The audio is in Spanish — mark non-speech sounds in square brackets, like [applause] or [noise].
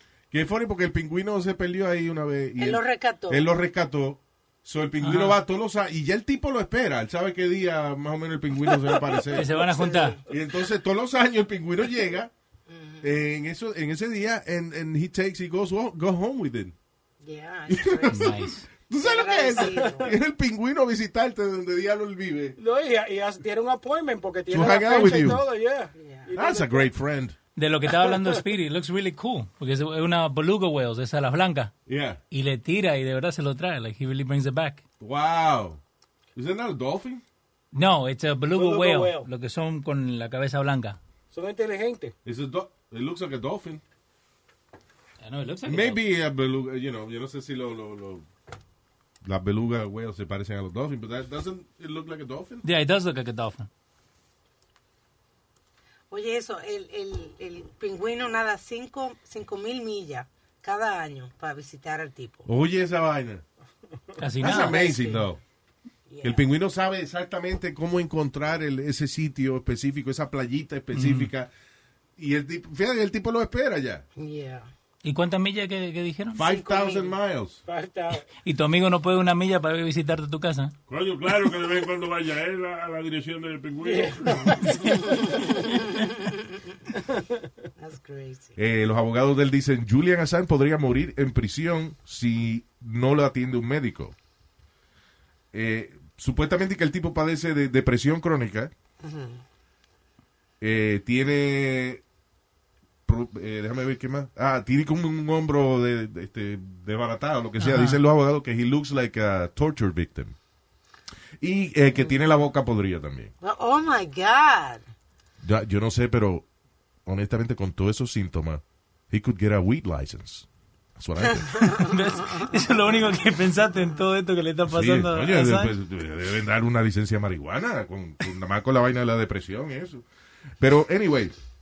Que fue porque el pingüino se peleó ahí una vez. Él lo rescató. Él lo rescató. So, el pingüino Ajá. va todos los años. Y ya el tipo lo espera. Él sabe qué día más o menos el pingüino se va [laughs] a aparecer. Que se van a juntar. Y entonces todos los años [laughs] el pingüino llega eh, en, eso, en ese día and, and he takes, he goes, wo- go home with it. Yeah, [laughs] Nice. ¿Tú sabes lo que [laughs] es? Agradecido. Era el pingüino a visitarte donde diablo él vive. No, y, y as- tiene un appointment porque tiene To la hang out fecha with y you. todo, yeah. Y That's a tiene- great friend. De lo que estaba hablando Speedy, looks really cool. Porque es una beluga whales, esa las blancas. Yeah. Y le tira y de verdad se lo trae. Like, he really brings it back. Wow. Isn't that a dolphin? No, it's a beluga, Beluga whale, whale. Lo que son con la cabeza blanca. Son inteligentes. It's a do- it looks like a dolphin. I know, it looks like a Maybe a beluga, you know, yo no sé si lo, lo, lo... Las belugas whales se parecen a los dolphins, but that doesn't it look like a dolphin? Yeah, it does look like a dolphin. Oye, eso, el, el, el pingüino nada 5 cinco, mil millas cada año para visitar al tipo. Oye esa vaina. Casi That's nada. amazing, though. El pingüino sabe exactamente cómo encontrar el- ese sitio específico, esa playita específica. Mm. Y el tipo, fíjate, el tipo lo espera ya. Yeah. ¿Y cuántas millas que, que dijeron? 5,000 miles. Y tu amigo no puede una milla para ir a visitarte tu casa. Coño, claro que de vez en cuando vaya él a, a la dirección del [laughs] pingüino. [laughs] That's crazy. Eh, los abogados de él dicen, Julian Assange podría morir en prisión si no lo atiende un médico. Eh, supuestamente que el tipo padece de depresión crónica, eh, tiene... pro- eh, déjame ver qué más. Ah, tiene como un hombro de, de- este, desbaratado, lo que sea. Ajá. Dicen los abogados que he looks like a torture victim. Y eh, que tiene la boca podrida también. Well, oh my God. Ya, yo no sé, pero honestamente con todos esos síntomas, he could get a weed license. That's what I think. [laughs] ¿Ves? Eso es lo único que pensaste en todo esto que le está Sí, pasando coño, a de- Assange. pues, de- deben dar una licencia de marihuana, con, con- nada más con la vaina de la depresión y eso. Pero, anyway,